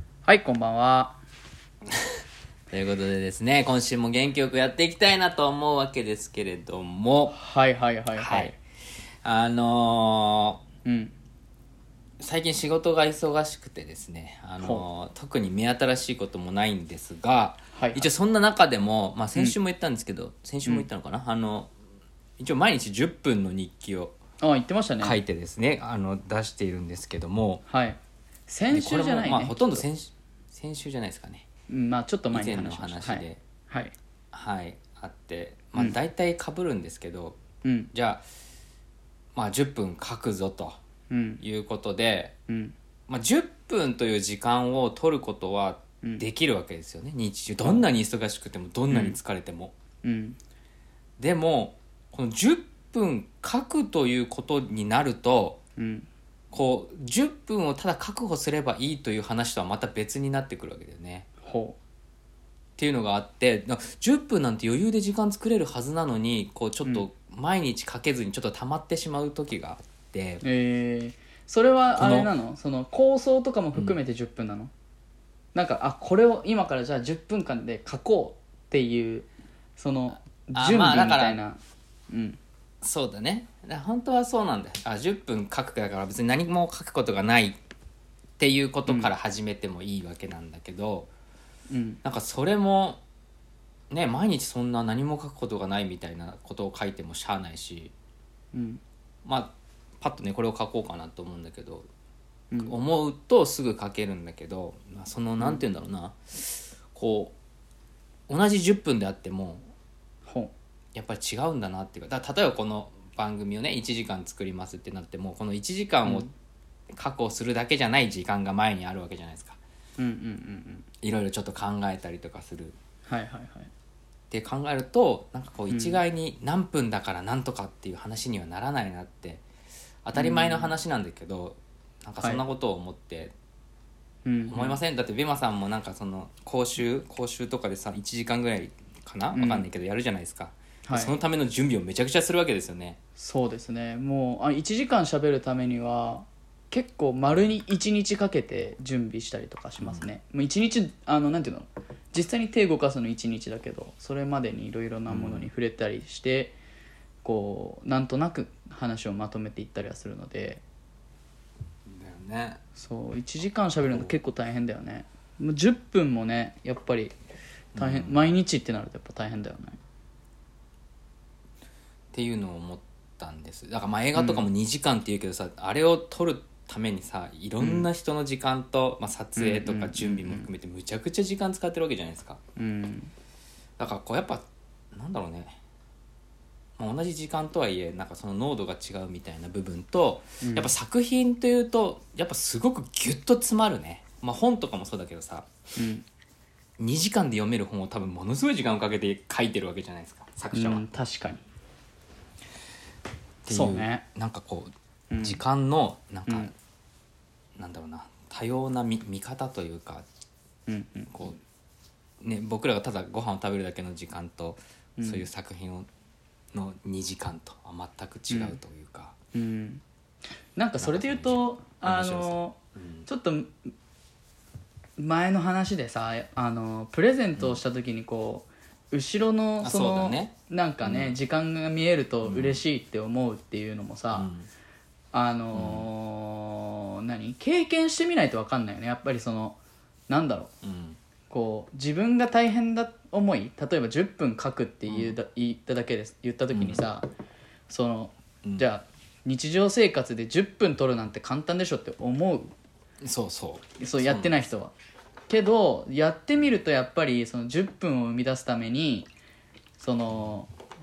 はい、こんばんは。ということでですね、今週も元気よくやっていきたいなと思うわけですけれども、はいはいはいはい。はい。あのうん。ー最近仕事が忙しくてですね、あのー特に目新しいこともないんですが、はいはい一応そんな中でも、まあ先週も言ったんですけど、先週も言ったのかな、あの、一応毎日10分の日記をあ、言ってましたね。書いてですね、あの、出しているんですけども、はい。でこ先週れじゃもないね。まあほとんど先週、先週じゃないですかね。うんまあちょっと前に話しま以前の話した。はいで。はい。はい、あって、まあ大体被るんですけど、うんじゃあ、まあ、10分書くぞとうんいうことで、うんまあ、10分という時間を取ることはできるわけですよね、日中どんなに忙しくてもどんなに疲れても、うんでもこの10分書くということになるとうん。こう10分をただ確保すればいいという話とはまた別になってくるわけだよね。ほっていうのがあってな10分なんて余裕で時間作れるはずなのにこうちょっと毎日書けずにちょっと溜まってしまう時があって、う。えー、それはあれなのその構想とかも含めて10分なの、なんか、あ、これを今からじゃあ10分間で書こうっていう、その、あ準まあだ備みからたいな。うん。そうだねだから本当はそうなんだよあ10分書くだから別に何も書くことがないっていうことから始めてもいいわけなんだけど、うん。なんかそれもね毎日そんな何も書くことがないみたいなことを書いてもしゃあないしうん。まあパッとねこれを書こうかなと思うんだけど、うん思うとすぐ書けるんだけど、まあ、そのなんて言うんだろうな、こう同じ10分であってもほやっぱり違うんだなっていうかだから例えばこの番組をね1時間作りますってなってもこの1時間を確保するだけじゃない時間が前にあるわけじゃないですかう。うんうんうんうん。いろいろちょっと考えたりとかするっはいはいはい。て考えるとなんかこう一概に何分だからなんとかっていう話にはならないなって当たり前の話なんだけど、なんかそんなことを思ってうん、思いません、だってベマさんもなんかその講習講習とかでさ1時間ぐらいかなわかんないけどやるじゃないですか、はいそのための準備をめちゃくちゃするわけですよねそうですねもうあ1時間しゃべるためには結構丸に1日かけて準備したりとかしますね、もう1日あのなんていうの実際に手動かすの1日だけどそれまでにいろいろなものに触れたりして、こうなんとなく話をまとめていったりはするのでだよねそう1時間しゃべるの結構大変だよねもう10分もねやっぱり大変、毎日ってなるとやっぱ大変だよねっていうのを思ったんですだからまあ映画とかも2時間っていうけどさ、あれを撮るためにさいろんな人の時間と、まあ、撮影とか準備も含めてむちゃくちゃ時間使ってるわけじゃないですかうんだからこうやっぱなんだろうね、まあ、同じ時間とはいえなんかその濃度が違うみたいな部分と、やっぱ作品というとやっぱすごくギュッと詰まるね、まあ、本とかもそうだけどさうん2時間で読める本を多分ものすごい時間をかけて書いてるわけじゃないですか作者は。うん確かにっていそうねなんかこううん時間のなんか、うんなんだろうな多様な見見方というかうんうんこう、ね、僕らがただご飯を食べるだけの時間と、そういう作品をの2時間とは全く違うというか、うん、なんかそれで言うとなんあかそののうんちょっと前の話でさあのプレゼントをした時にこう、後ろのあそそうのだねなんかね、時間が見えると嬉しいって思うっていうのもさ、あのー何経験してみないと分かんないよねやっぱりそのなんだろううんうんこう自分が大変だ思い例えば10分書くっていうだ、言っただけです言った時にさ、そのうんじゃあ日常生活で10分取るなんて簡単でしょって思そうそうそうやってない人はけどやってみるとやっぱりその10分を生み出すためにその